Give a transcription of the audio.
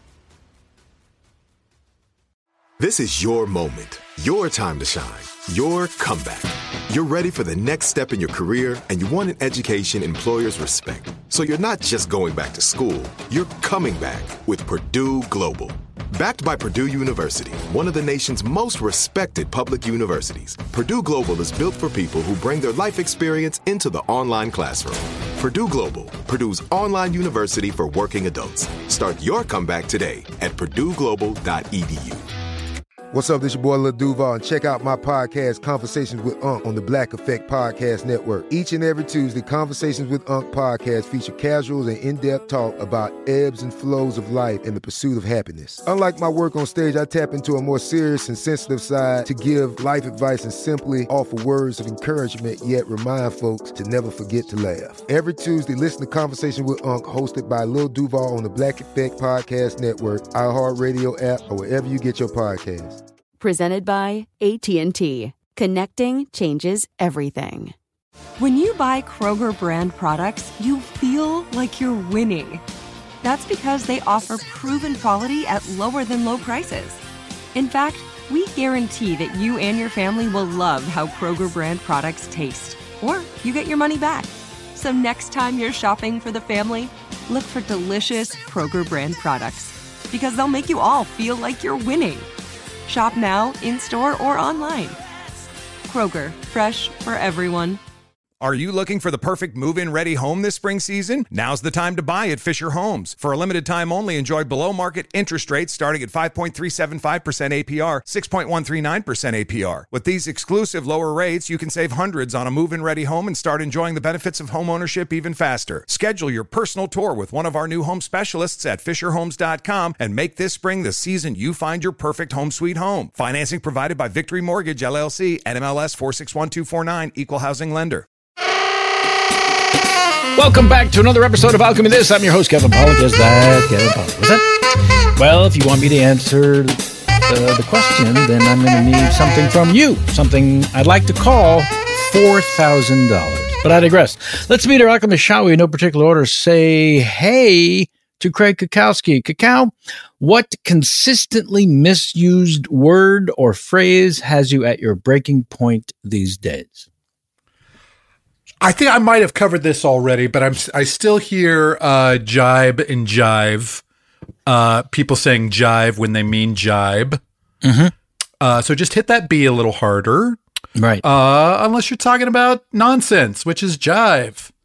This is your moment, your time to shine, your comeback. You're ready for the next step in your career, and you want an education employers respect. So you're not just going back to school, you're coming back with Purdue Global. Backed by Purdue University, one of the nation's most respected public universities, Purdue Global is built for people who bring their life experience into the online classroom. Purdue Global, Purdue's online university for working adults. Start your comeback today at purdueglobal.edu. What's up? This your boy Lil Duval, and check out my podcast, Conversations with Unc, on the Black Effect Podcast Network. Each and every Tuesday, Conversations with Unc podcast feature casuals and in-depth talk about ebbs and flows of life and the pursuit of happiness. Unlike my work on stage, I tap into a more serious and sensitive side to give life advice and simply offer words of encouragement, yet remind folks to never forget to laugh. Every Tuesday, listen to Conversations with Unc, hosted by Lil Duval on the Black Effect Podcast Network, iHeartRadio app, or wherever you get your podcasts. Presented by AT&T. Connecting changes everything. When you buy Kroger brand products, you feel like you're winning. That's because they offer proven quality at lower than low prices. In fact, we guarantee that you and your family will love how Kroger brand products taste, or you get your money back. So next time you're shopping for the family, look for delicious Kroger brand products because they'll make you all feel like you're winning. Shop now, in store, or online. Kroger, fresh for everyone. Are you looking for the perfect move in ready home this spring season? Now's the time to buy at Fisher Homes. For a limited time only, enjoy below market interest rates starting at 5.375% APR, 6.139% APR. With these exclusive lower rates, you can save hundreds on a move in ready home and start enjoying the benefits of home ownership even faster. Schedule your personal tour with one of our new home specialists at FisherHomes.com and make this spring the season you find your perfect home sweet home. Financing provided by Victory Mortgage, LLC, NMLS 461249, Equal Housing Lender. Welcome back to another episode of Alchemy This. I'm your host, Kevin Pollock. Is that Kevin Pollock? Was that? Well, if you want me to answer uh, the, the question, then I'm going to need something from you. Something I'd like to call $4,000. But I digress. Let's meet our alchemist, shall we? In no particular order. Say hey to Craig Kakowski. Kakao, what consistently misused word or phrase has you at your breaking point these days? I think I might have covered this already, but I'm I still hear uh, jibe and jive. Uh, people saying jive when they mean jibe. Mm-hmm. Uh, so just hit that B a little harder, Right. uh, unless you're talking about nonsense, which is jive.